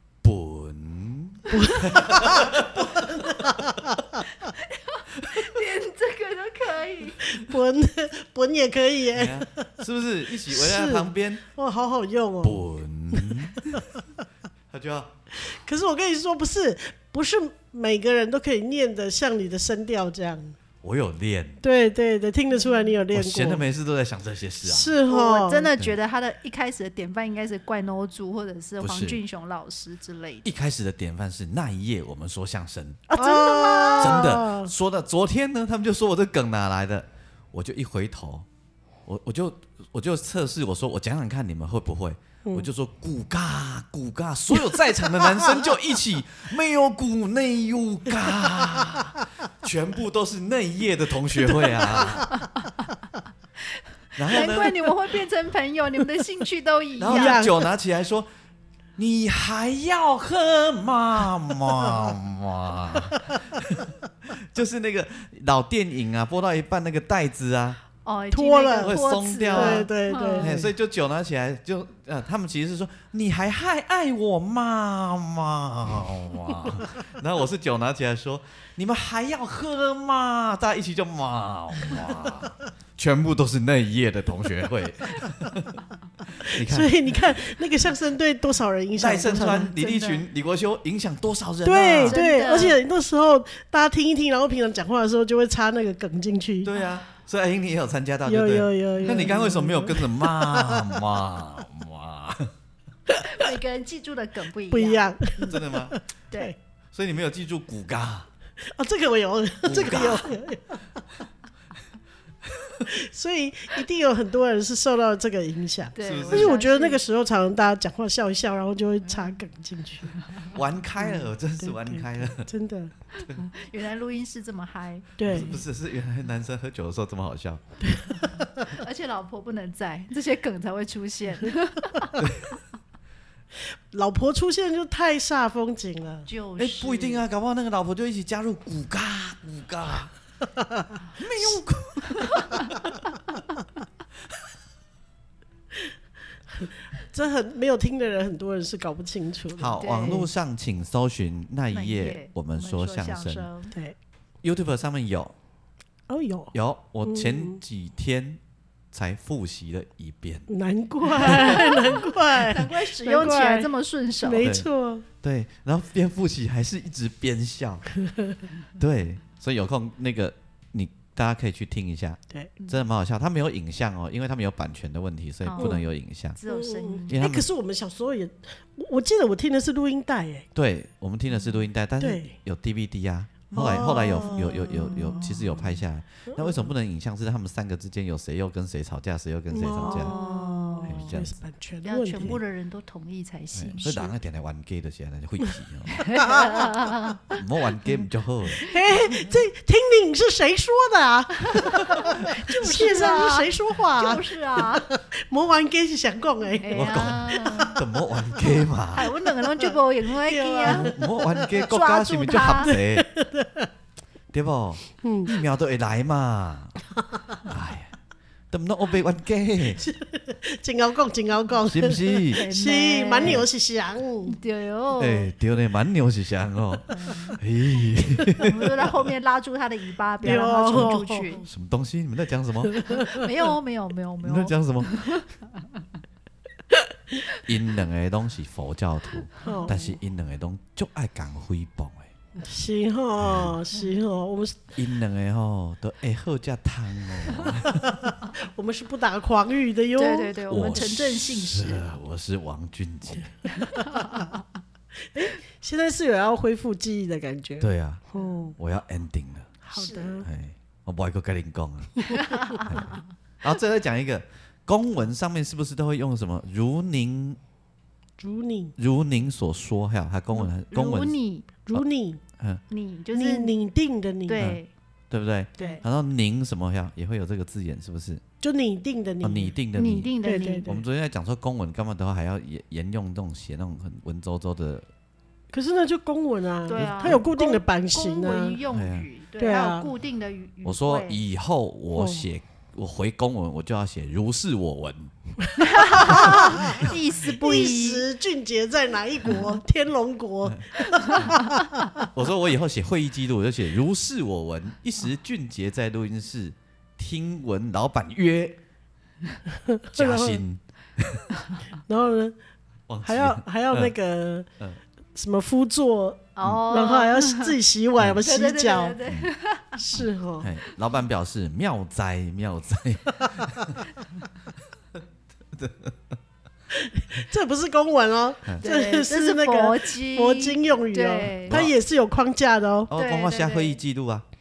本。连这个都可以。本本也可以哎耶，呀 是不是一起围在是旁边哇，好好用哦。本？ 他就要可是我跟你说，不是，不是每个人都可以念的像你的声调这样。我有练，对对对，听得出来你有练我过。哦闲的没事都在想这些事啊。是哦，我真的觉得他的一开始的典范应该是怪 no 猪或者是不黄是俊雄老师之类的。一开始的典范是那一夜我们说相声，啊，真的吗？真的，说到昨天呢，他们就说我这梗哪来的，我就一回头，我我就我就测试我说我讲讲看你们会不会，我就说骨嘎骨嘎，所有在场的男生就一起没有骨内有嘎，全部都是内业的同学会啊。然后难呢，怪你们会变成朋友，你们的兴趣都一然后样。那酒拿起 来说。你还要喝吗？妈妈， 就是那个老电影啊，播到一半那个袋子啊，哦，已经脱那了个会脱松脂掉啊对了对嗯哎，对，所以就酒拿起来就呃，他们其实是说你还还爱我吗？妈妈， 然后我是酒拿起来说你们还要喝吗？大家一起就妈妈， 全部都是那一夜的同学会， 你看所以你看那个相声对多少人影响？赖声多少人川、李立群、李国修影响多少人、啊？对对，真的而且那时候大家听一听，然后平常讲话的时候就会插那个梗进去。对啊，所以阿英你也有参加到，对有不对？有有有。那你刚刚为什么没有跟着骂骂骂？ 每个人记住的梗不一样。不一。样？真的吗？对，所以你没有记住骨嘎，啊，这个我 有，骨这个嘎有。 所以一定有很多人是受到这个影响。对是不是但是我觉得那个相信时候常常大家讲话笑一笑，然后就会插梗进 去，玩开了，真是玩开了。真的。原来录音室这么嗨，对， 不是，是原来男生喝酒的时候这么好笑。而且老婆不能在，这些梗才会出现。哎老婆出现就太煞风景了。就哎是，不一定。啊，搞不好那个老婆就一起加入骨嘎骨嘎，没有骨。这很没有听的人，很多人是搞不清楚的。好，对网络上请搜寻那那一一夜夜我们说相相声声，对， ，YouTube 上面有哦有，有，我前几天才复习了一遍。难怪 难难 怪，怪使用起来这么顺手。没错，对，然后边复习还是一直边笑，对，所以有空那个你大家可以去听一下，对，真的蛮好笑。他没有影像哦，因为他们有版权的问题，所以不能有影像。只有声音。因为哎、他可们是我们小时候也，我我记得我听的是录音带，哎，对我们听的是录音带，但是对有 DVD 啊。后来后来有有有有有，其实有拍下来。那为什么不能影像？是他们三个之间有谁又跟谁吵架，谁又跟谁吵架。哦，哎这那样是版权的要问题全。部的人都同意才行哎。所以人个定定玩 gay 就是安尼，晦气哦。 唔好玩 game 就好了。 哎，这听听你是谁说的啊？ 就是线上是谁说话 啊？啊 就？是啊，魔王 gay 是想讲哎，哎呀，就唔好玩 gay 嘛，哎，我两个拢就无用 我去啊，唔好玩 gay，国家是毋是就合作？对不？疫苗都会来嘛。哎呀，都唔能我被玩 gay，是真好讲，真好讲，不是？哎是蛮牛是翔，对哦，哎，对呢，蛮牛是啥哦？哎，我们都在后面拉住他的尾巴，不要让他冲出去。什么东西？你们在讲什么？没有，没有，没有，没你在有。讲什么？因两个拢是佛教徒，哦但是因两个拢足爱讲诽谤的。是吼是吼，我们是因两个吼都会好食汤哦。我们是不打诳语的哟，对对对，我们是城镇信实。，我是王俊杰。现在是有要恢复记忆的感觉，对啊，哦，我要 ending 了，好的，哎，我不爱个跟你讲了。 哎然后最后讲一个，公文上面是不是都会用什么？如您如你如您所说，还有他公文还嗯公如文，你，如你嗯，你就你是拟定的你，对对不对？对，然后您什么呀，也会有这个字眼，是不是？就拟定的哦，拟你，定的拟拟。定的对对你对，我们昨天在讲说公文干嘛都还要沿沿用这种写那种很文绉绉的可是那就公文啊，对啊它有固定的版公型啊文，用语，对对，啊还有固定的语语哎我说汇以后我写、我回公文，我就要写如是我闻。啊 意思不不一一，时俊杰在哪一 国？天龙国，嗯我说我以后写会议记录，我就写如是我闻。一时俊杰在录音室听闻老板 约加薪，然后呢，忘记还要了还要那个哦嗯什么夫座，哦，然后还要自己洗碗，嗯我们洗对对对脚对，对是哦，哎，老板表示妙哉妙哉，嗯这不是公文哦，这对这是是那个佛经佛经用语哦对，它也是有框架的哦。哦，对光光对下对会议记录啊，